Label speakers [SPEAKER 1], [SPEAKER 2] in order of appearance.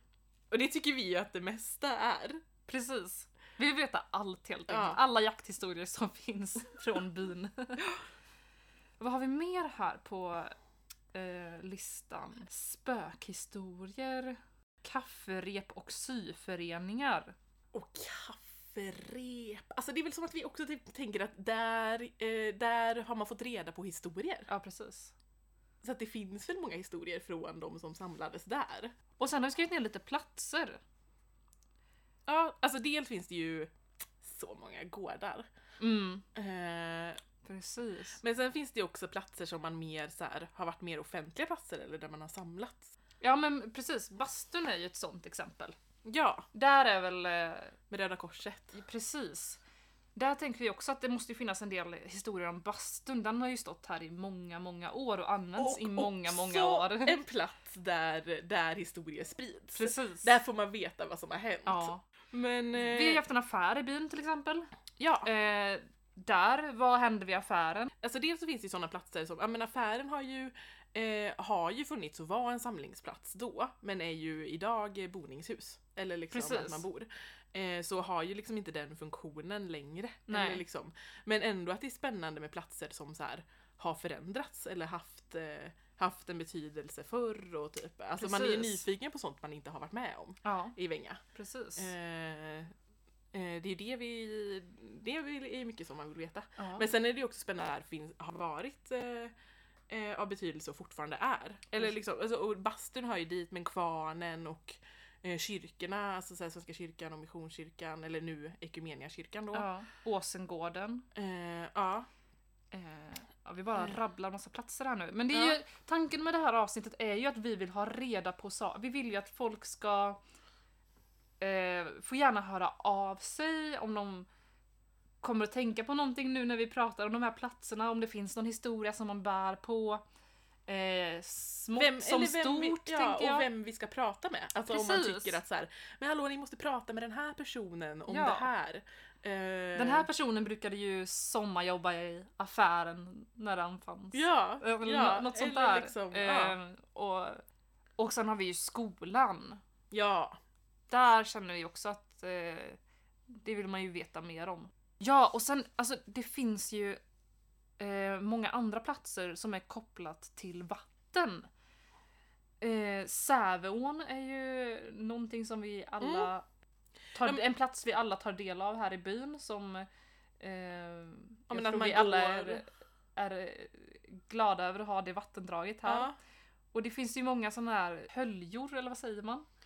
[SPEAKER 1] Och det tycker vi ju att det mesta är.
[SPEAKER 2] precis. Vi vill veta allt helt enkelt.
[SPEAKER 1] Ja.
[SPEAKER 2] Alla jakthistorier som finns från byn. Vad har vi mer här på eh, listan? Spökhistorier, kafferep och syföreningar.
[SPEAKER 1] Och kaffe. Frep. Alltså det är väl som att vi också typ tänker att där, eh, där har man fått reda på historier.
[SPEAKER 2] Ja, precis.
[SPEAKER 1] Så att det finns väl många historier från de som samlades där.
[SPEAKER 2] Och sen har vi skrivit ner lite platser.
[SPEAKER 1] Ja, alltså dels finns det ju så många gårdar.
[SPEAKER 2] Mm,
[SPEAKER 1] Eh,
[SPEAKER 2] precis.
[SPEAKER 1] men sen finns det ju också platser som man mer så här, har varit mer offentliga platser eller där man har samlats.
[SPEAKER 2] Ja men precis, bastun är ju ett sånt exempel.
[SPEAKER 1] Ja,
[SPEAKER 2] Där är väl, eh,
[SPEAKER 1] med Röda Korset.
[SPEAKER 2] precis. Där tänker vi också att det måste ju finnas en del historier om bastun. Den har ju stått här i många, många år och använts i många, många år.
[SPEAKER 1] också en plats där, där historier sprids.
[SPEAKER 2] Precis.
[SPEAKER 1] Där får man veta vad som har hänt.
[SPEAKER 2] Ja.
[SPEAKER 1] Men... eh,
[SPEAKER 2] Vi har ju haft en affär i byn till exempel.
[SPEAKER 1] ja.
[SPEAKER 2] Eh, där, vad hände vid affären?
[SPEAKER 1] Alltså dels så finns det ju sådana platser som, ja men affären har ju, eh, har ju funnits och var en samlingsplats då, men är ju idag eh, boningshus. Eller liksom
[SPEAKER 2] Precis.
[SPEAKER 1] att man bor. Eh, så har ju liksom inte den funktionen längre.
[SPEAKER 2] Nej.
[SPEAKER 1] Eller liksom, men ändå att det är spännande med platser som så här har förändrats eller haft, eh, haft en betydelse förr och typ. Alltså man är ju
[SPEAKER 2] Precis.
[SPEAKER 1] nyfiken på sånt man inte har varit med om
[SPEAKER 2] Ja,
[SPEAKER 1] i Vänga.
[SPEAKER 2] precis.
[SPEAKER 1] Eh, eh, det är ju det vi, det vi- är mycket som man vill veta.
[SPEAKER 2] ja.
[SPEAKER 1] Men sen är det ju också spännande att det finns, har varit eh, eh, av betydelse och fortfarande är. Eller
[SPEAKER 2] Just.
[SPEAKER 1] liksom, alltså, och bastun hör ju dit, men kvarnen och eh, kyrkorna, alltså så här, Svenska kyrkan och Missionskyrkan, eller nu Equmeniakyrkan då. Ja.
[SPEAKER 2] ja. Åsengården.
[SPEAKER 1] Eh, ja.
[SPEAKER 2] Eh, ja, vi bara
[SPEAKER 1] Eh.
[SPEAKER 2] rabblar massa platser här nu. Men det är
[SPEAKER 1] Ja.
[SPEAKER 2] ju, tanken med det här avsnittet är ju att vi vill ha reda på saker. Vi vill ju att folk ska eh, få gärna höra av sig om de kommer att tänka på någonting nu när vi pratar om de här platserna, om det finns någon historia som man bär på. Eh, smått som stort,
[SPEAKER 1] vi, ja,
[SPEAKER 2] tänker jag.
[SPEAKER 1] och vem vi ska prata med. Alltså om man
[SPEAKER 2] Precis.
[SPEAKER 1] tycker att så här, men hallå ni måste prata med den här personen om
[SPEAKER 2] Ja.
[SPEAKER 1] det här. Eh,
[SPEAKER 2] Den här personen brukade ju sommarjobba i affären när den fanns.
[SPEAKER 1] Ja,
[SPEAKER 2] Eh, Eller
[SPEAKER 1] ja,
[SPEAKER 2] nå- något sånt
[SPEAKER 1] eller
[SPEAKER 2] där.
[SPEAKER 1] liksom,
[SPEAKER 2] eh,
[SPEAKER 1] ja.
[SPEAKER 2] och, och sen har vi ju skolan.
[SPEAKER 1] ja.
[SPEAKER 2] Där känner vi också att eh, det vill man ju veta mer om. Ja, och sen alltså det finns ju eh, många andra platser som är kopplat till vatten. Eh, Säveån är ju någonting som vi alla
[SPEAKER 1] Mm.
[SPEAKER 2] tar,
[SPEAKER 1] Ja, men-
[SPEAKER 2] en plats vi alla tar del av här i byn som eh, jag
[SPEAKER 1] men att
[SPEAKER 2] tror
[SPEAKER 1] man
[SPEAKER 2] vi alla
[SPEAKER 1] går-
[SPEAKER 2] är, är eh, glada över att ha det vattendraget här.
[SPEAKER 1] Ja.
[SPEAKER 2] Och det finns ju många sådana här höljor, eller vad säger man?